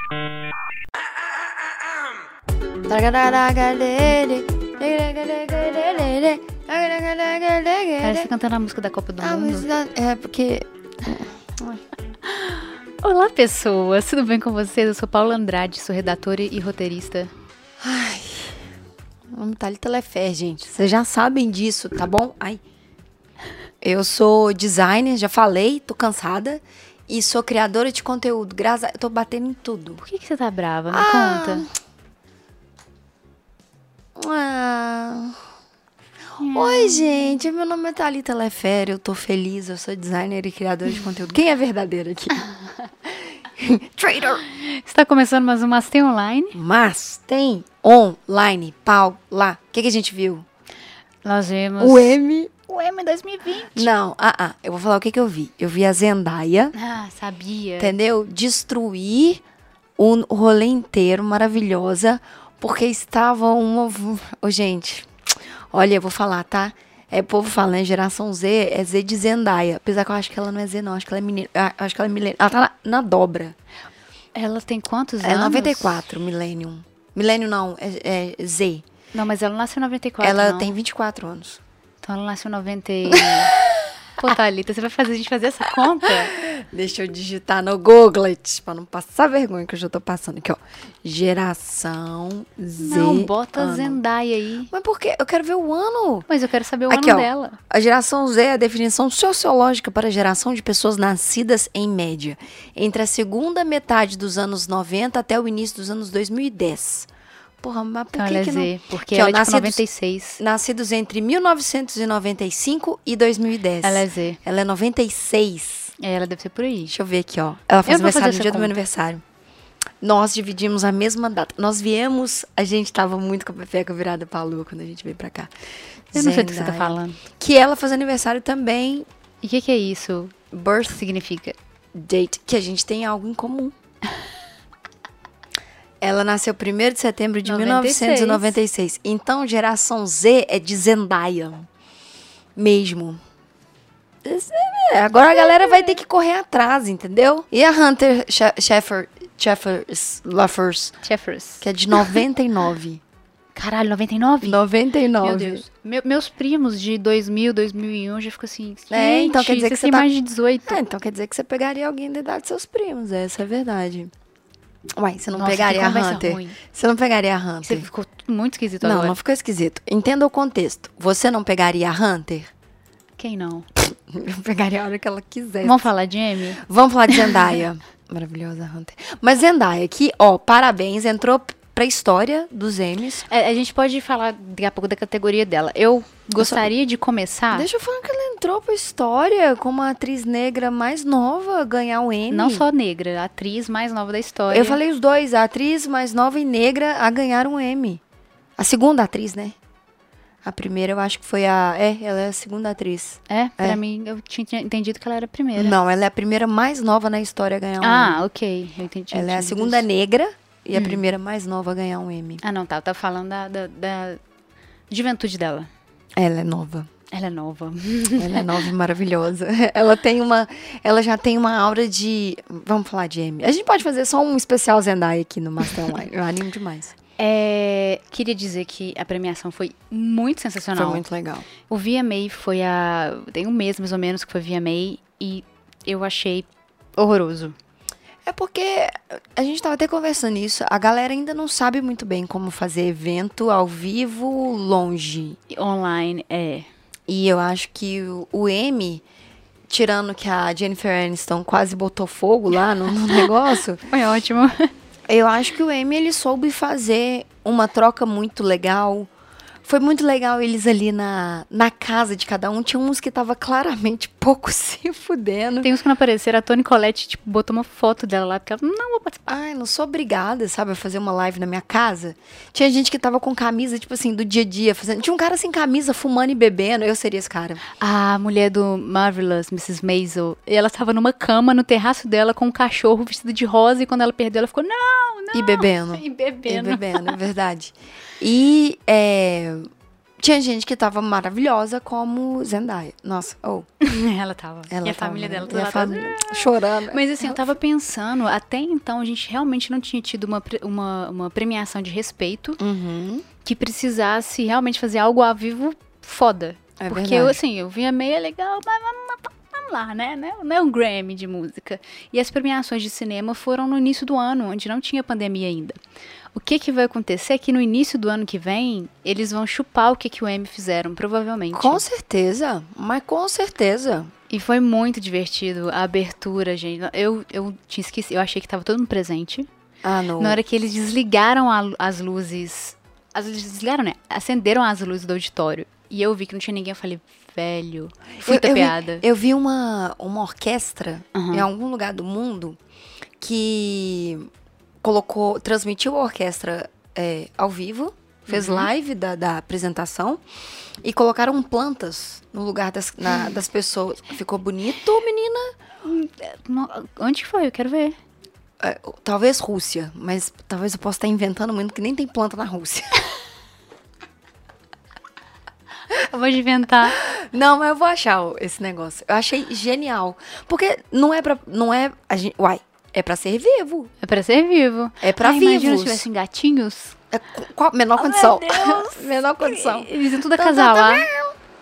Parece cantando a música da Copa do Ah, mas Mundo. dá- É, porque. Olá, pessoas! Tudo bem com vocês? Eu sou Paula Andrade, sou redatora e roteirista. Ai. Vamos tá ali telefé, gente. Vocês já sabem disso, tá bom? Ai. Eu sou designer, já falei, tô cansada. E sou criadora de conteúdo. Graças a... Eu tô batendo em tudo. Por que, que você tá brava? Me Ah. conta. Ah. Oi, gente. Meu nome é Thalita Lefere. Eu tô feliz. Eu sou designer e criadora de conteúdo. Quem é verdadeiro aqui? Traitor! Está começando mais um Mastem Online. Mas tem online, pau, lá. O que, que a gente viu? Nós vimos... O M. O M 2020. Não, ah, ah. Eu vou falar o que, que eu vi. Eu vi a Zendaya, Ah, sabia. entendeu? Destruir o rolê inteiro, maravilhosa, porque estava uma. Ô, gente, olha, eu vou falar, tá? É povo falando, geração Z, é Z de Zendaya. Apesar que eu acho que ela não é Z, não. Acho que ela é menina. ah, Acho que ela é milênio. Ela tá na, na dobra. Ela tem quantos É anos? 94, Millennium. Milênio não, é, é Z. Não, mas ela não nasceu em 94, ela não. tem 24 anos. Então ela nasceu em 90 e... Pô, Thalita, você vai fazer a gente fazer essa conta? Deixa eu digitar no Google pra não passar vergonha que eu já tô passando aqui, ó. Geração Z. Não, bota ano. Zendaya aí. Mas por quê? Eu quero ver o ano. Mas eu quero saber o Aqui, ano ó. dela. Então, A geração Z é a definição sociológica para a geração de pessoas nascidas em média entre a segunda metade dos anos 90 até o início dos anos 2010. Porra, mas por Então que, ela é que não... Z, porque Aqui, ó, ela é de nascidos- 96. Nascidos entre 1995 e 2010. Ela é Z. Ela é 96. É, ela deve ser por aí. Deixa eu ver aqui, ó. Ela faz Eu não vou fazer aniversário no dia essa do meu conta. aniversário. Nós dividimos a mesma data. Nós viemos, a gente tava muito com a pepeca virada pra lua quando a gente veio pra cá. Eu não sei do que você tá Zendaya. falando. Que ela faz aniversário também, E o que, que é isso? Birth significa. date, que a gente tem algo em comum. Ela nasceu 1 de setembro de 96. 1996. Então, geração Z é de Zendaya. Mesmo. Esse é- Agora a galera vai ter que correr atrás, entendeu? E a Hunter Scha- Sheffer, Sheffers, Luffers, Jeffers. que é de 99. é, Caralho, 99? 99. Meu Deus. Me- meus primos de 2000, 2001 já ficam assim. É, então "Gente, quer dizer você que você tem tá- mais de 18. Ah, então quer dizer que você pegaria alguém da idade dos seus primos, essa é a verdade. Uai, você não Nossa, que pegaria a conversa Hunter. ruim. Você não pegaria a Hunter. Você ficou muito esquisito Não, agora. não ficou esquisito. Entenda o contexto. Você não pegaria a Hunter? Quem não? Eu pegaria a hora que ela quiser. Vamos falar de Amy? Vamos falar de Zendaya. Maravilhosa Hunter. Mas Zendaya aqui, ó, parabéns, entrou p- pra história dos M's. É, a gente pode falar daqui a pouco da categoria dela. Eu gostaria de começar, Deixa eu falar que ela entrou pra história como a atriz negra mais nova a ganhar o Emmy. não só negra, a atriz mais nova da história. Eu falei os dois, a atriz mais nova e negra a ganhar um Emmy. A segunda atriz, né? A primeira eu acho que foi a. É, ela é a segunda atriz. É, pra É. mim, eu tinha entendido que ela era a primeira. Não, ela é a primeira mais nova na história a ganhar um Emmy. Ah, ok. Eu entendi. Ela é a entendi segunda isso. negra e a primeira mais nova a ganhar um Emmy. Ah, não, tá. Eu tava falando da, da, da juventude dela. Ela é nova. Ela é nova. Ela é nova e maravilhosa. Ela tem uma. Ela já tem uma aura de. Vamos falar de Emmy. A gente pode fazer só um especial Zendaya aqui no Master Online. Eu animo demais. É, queria dizer que a premiação foi muito sensacional. Foi muito legal. O VMA foi a. Tem um mês mais ou menos que foi VMA e eu achei horroroso. É porque a gente tava até conversando isso. A galera ainda não sabe muito bem como fazer evento ao vivo longe. E Online, é. E eu acho que o, o M, tirando que a Jennifer Aniston quase botou fogo lá no- no negócio. Foi ótimo. Eu acho que o Emmy ele soube fazer uma troca muito legal. Foi muito legal eles ali na, na casa de cada um. Tinha uns que tava claramente pouco se fudendo. Tem uns que não apareceram. A Toni Collette, tipo, botou uma foto dela lá, porque ela não vou participar. Ai, não sou obrigada, sabe, a fazer uma live na minha casa. Tinha gente que tava com camisa, tipo assim, do dia a dia, fazendo. Tinha um cara sem camisa, fumando e bebendo. Eu seria esse cara. A mulher do Marvelous, Mrs. Maisel, ela estava numa cama no terraço dela com um cachorro vestido de rosa e quando ela perdeu, ela ficou, não, não, E bebendo. e bebendo. E bebendo, é verdade. E é, Tinha gente que tava maravilhosa, como Zendaya. Nossa, oh, Ela tava. né? ela e a tava- família dela, e toda a lá tá atrás. família chorando. Mas assim, eu tava pensando, até então a gente realmente não tinha tido uma, pre- uma, uma premiação de respeito Uhum, que precisasse realmente fazer algo ao vivo foda. é Porque verdade. eu, assim, eu vinha meio legal, mas vamos, vamos- vamos lá, né? Não é- Não é um Grammy de música. E as premiações de cinema foram no início do ano, onde não tinha pandemia ainda. O que, que vai acontecer é que no início do ano que vem, eles vão chupar o que, que o M fizeram, provavelmente. assim, Com certeza, mas com certeza. E foi muito divertido a abertura, gente. Eu, eu tinha esquecido, eu achei que tava todo mundo presente. Ah, não. Na hora que eles desligaram a lu- as luzes. As luzes desligaram, né? Acenderam as luzes do auditório. E eu vi que não tinha ninguém. Eu falei, velho. Eu- Fui eu vi- tapeada. Eu vi uma, uma orquestra Aham. em algum lugar do mundo que colocou, transmitiu a orquestra é, ao vivo, fez live da, da apresentação e colocaram plantas no lugar das, na- das pessoas. Ficou bonito, menina? No- Onde que foi? Eu quero ver. É, talvez Rússia, mas talvez eu possa estar inventando muito que nem tem planta na Rússia. Eu vou inventar. Não, mas eu vou achar o- esse negócio. Eu achei genial. Porque não é pra. Não é. A gente, uai, é pra ser vivo. É pra ser vivo. É pra Ai, Imagina vivos. se tivessem gatinhos. É, co- qual- menor Oh, meu condição. Deus. menor condição. Eles iam tudo Tan, tan, tan, acasalar.